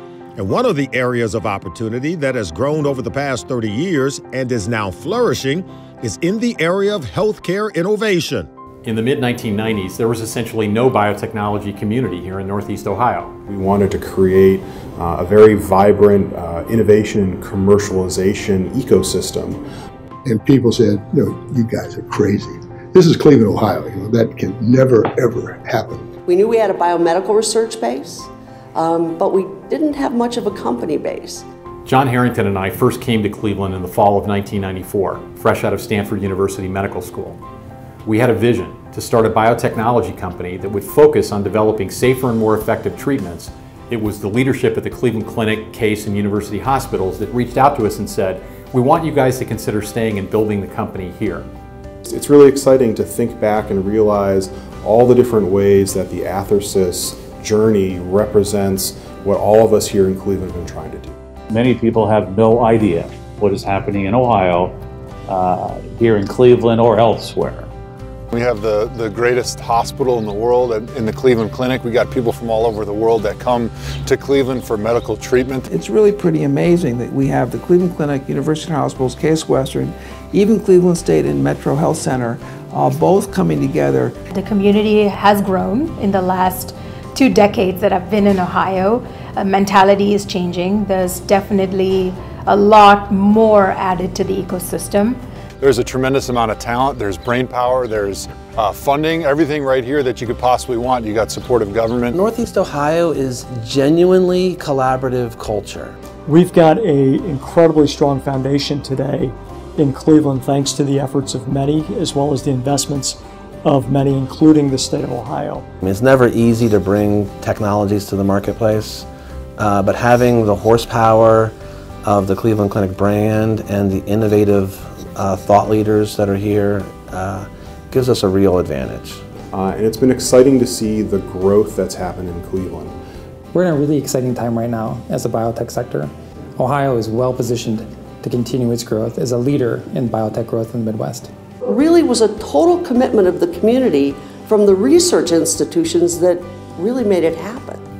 And one of the areas of opportunity that has grown over the past 30 years and is now flourishing is in the area of healthcare innovation. In the mid-1990s, there was essentially no biotechnology community here in Northeast Ohio. We wanted to create uh, a very vibrant uh, innovation and commercialization ecosystem. And people said, no, you guys are crazy. This is Cleveland, Ohio. You know, that can never, ever happen. We knew we had a biomedical research base, um, but we didn't have much of a company base. John Harrington and I first came to Cleveland in the fall of 1994, fresh out of Stanford University Medical School. We had a vision to start a biotechnology company that would focus on developing safer and more effective treatments. It was the leadership at the Cleveland Clinic, Case, and University Hospitals that reached out to us and said, we want you guys to consider staying and building the company here. It's really exciting to think back and realize all the different ways that the Athersys journey represents what all of us here in Cleveland have been trying to do. Many people have no idea what is happening in Ohio, uh, here in Cleveland or elsewhere. We have the, the greatest hospital in the world in the Cleveland Clinic. We got people from all over the world that come to Cleveland for medical treatment. It's really pretty amazing that we have the Cleveland Clinic, University Hospitals, Case Western, even Cleveland State and Metro Health Center, uh, both coming together. The community has grown in the last two decades that I've been in Ohio. Uh, mentality is changing. There's definitely a lot more added to the ecosystem. There's a tremendous amount of talent, there's brain power, there's uh, funding, everything right here that you could possibly want. You got supportive government. Northeast Ohio is genuinely collaborative culture. We've got a incredibly strong foundation today in Cleveland thanks to the efforts of many as well as the investments of many, including the state of Ohio. It's never easy to bring technologies to the marketplace, uh, but having the horsepower of the Cleveland Clinic brand and the innovative uh, thought leaders that are here uh, gives us a real advantage. Uh, and it's been exciting to see the growth that's happened in Cleveland. We're in a really exciting time right now as a biotech sector. Ohio is well positioned to continue its growth as a leader in biotech growth in the Midwest. Really was a total commitment of the community from the research institutions that really made it happen.